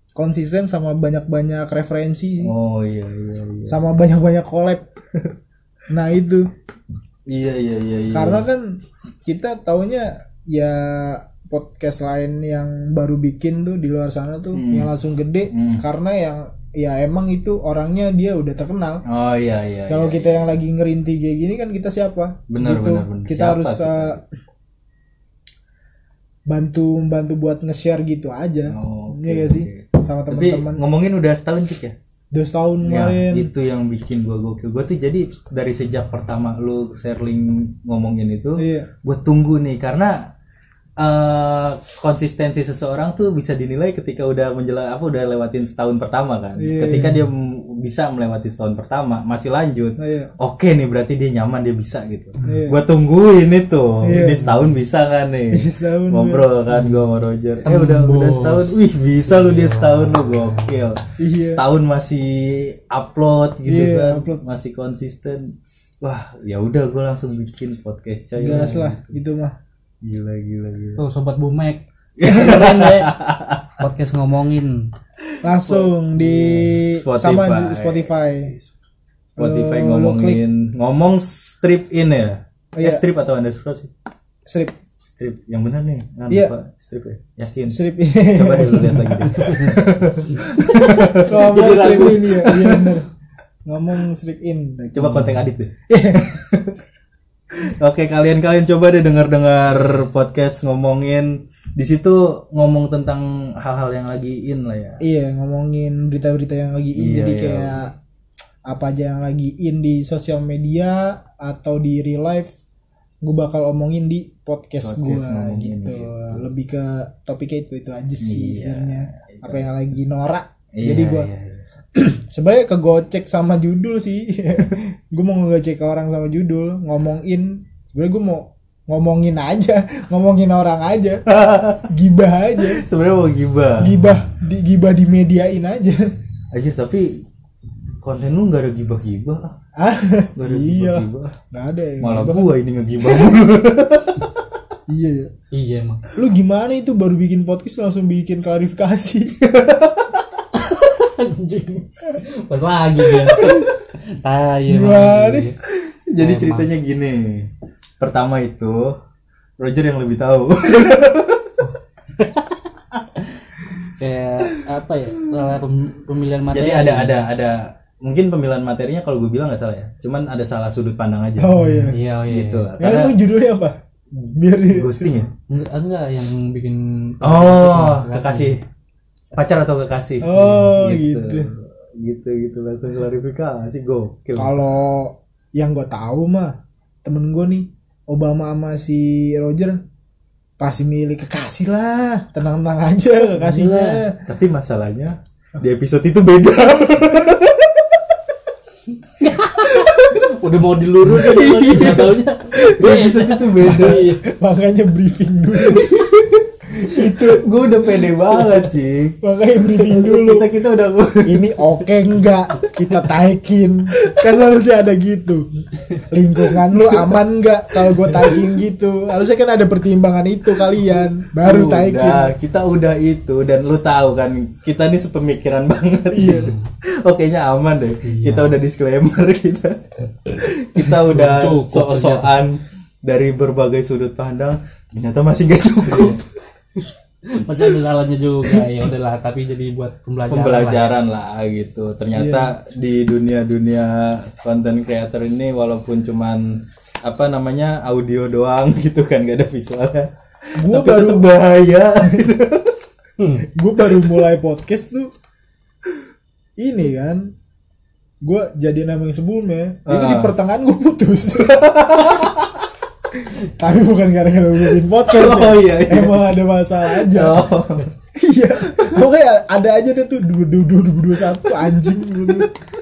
konsisten sama banyak-banyak referensi Oh iya iya iya. sama banyak-banyak collab. nah itu Iya iya iya. iya. karena kan kita taunya ya podcast lain yang baru bikin tuh di luar sana tuh Hmm. yang langsung gede karena yang ya emang itu orangnya dia udah terkenal. Oh iya iya. Kalau kita yang lagi ngerinti kayak gini kan kita siapa? Benar, Gitu. benar, benar. Kita Siapa harus kita? eh, bantu bantu buat nge-share gitu aja. Oh, oke, Iya gak sih? oke. Sama Tapi teman-teman. ngomongin udah setahun Cik, ya? Dua tahun Ya, kemarin. itu yang bikin gua gokil. Gua tuh jadi dari sejak pertama lu sharing ngomongin itu, Iya. gua tunggu nih karena eh konsistensi seseorang tuh bisa dinilai ketika udah menjelang apa udah lewatin setahun pertama kan. Iya, ketika dia m- bisa melewati setahun pertama masih lanjut. Iya. Oke nih berarti dia nyaman dia bisa gitu. Gua tungguin itu. Ini setahun bisa kan nih. Iya. setahun, iya. Ngobrol kan gua sama Roger. Eh udah udah setahun. Wih, bisa lu Iya. dia setahun lu gokil. Setahun masih upload gitu Iya, kan. Masih konsisten. Wah, ya udah gua langsung bikin podcast coy. Gas lah itu mah. Gila gila gila. Tuh sobat bumek. Dengerin deh. Podcast ngomongin. Langsung di Iya, Spotify. sama di Spotify. Spotify Lu- lu klik. ngomongin ngomong strip in ya. Oh, Eh, iya. strip atau underscore sih? Strip. Strip yang benar nih. Nah, Iya. lupa. Strip ya. Yakin. Strip. Coba deh lu lihat lagi deh. Ngomong strip in ya. Iya bener. Ngomong strip in. Coba konten Adit deh. Oke, kalian-kalian coba deh dengar-dengar podcast ngomongin di situ ngomong tentang hal-hal yang lagi in lah ya. Iya ngomongin berita-berita yang lagi in Iya, jadi iya. kayak apa aja yang lagi in di sosial media atau di real life gue bakal omongin di podcast, Podcast gua ngomongin gitu. gitu. lebih ke topiknya itu itu aja sih Iya, sebenarnya iya. apa yang lagi norak Iya, jadi gua iya, iya. sebenarnya kegocek sama judul sih gue mau ngegocek ke orang sama judul ngomongin sebenarnya gue mau ngomongin aja ngomongin orang aja gibah aja sebenarnya mau gibah. gibah di, gibah di mediain aja Anjir, tapi konten lu nggak ada gibah-gibah. ah. Ah, Nggak ada iya. gibah-gibah. Gak ada ya. Malah gua ini ngegibah mulu. Iya ya. Iya emang. Lu gimana itu baru bikin podcast langsung bikin klarifikasi? Anjing. Pas lagi dia. Tai Gimana? emang. Jadi ceritanya gini. Pertama itu Roger yang lebih tahu. Kayak apa ya? Soal pem- pemilihan Jadi materi. ada ada ada mungkin pemilihan materinya kalau gue bilang nggak salah ya. Cuman ada salah sudut pandang aja. Oh iya. Iya, iya. Gitu lah. Ya Karena lu judulnya apa? Biar dia- ghosting ya. Enggak, enggak yang bikin Oh, kekasih. Pacar atau kekasih. Oh gitu. Gitu. gitu gitu langsung klarifikasi gokil Kalau yang gue tahu mah temen gue nih Obama sama si Roger pasti milih kekasih lah tenang-tenang aja kekasihnya tapi masalahnya di episode itu beda udah mau dilurusin nggak taunya di episode itu beda Iya. makanya briefing dulu itu gue udah pede banget cik makanya Iya, briefing dulu kita kita udah ini oke enggak kita taikin kan lo harusnya ada gitu lingkungan lu aman enggak kalau gue taikin gitu harusnya kan ada pertimbangan itu kalian baru taikin udah, kita udah itu dan lu tahu kan kita nih sepemikiran banget iya oke nya aman deh kita udah disclaimer kita kita udah Belum cukup sok-sokan dari berbagai sudut pandang ternyata masih gak cukup masih ada salahnya juga ya udahlah tapi jadi buat pembelajaran, lah. pembelajaran lah gitu ternyata di dunia dunia konten creator ini walaupun cuman apa namanya audio doang gitu kan gak ada visualnya Gua Tapi tetep bahaya gitu. Hmm. gue baru mulai podcast tuh ini kan gue jadi nama yang sebelumnya itu di Ah. pertengahan gue putus tapi bukan gara-gara gue bikin podcast ya. Oh, iya, iya. emang ada masalah aja Oh. iya gue kayak ada aja deh tuh dua dua dua dua satu anjing dulu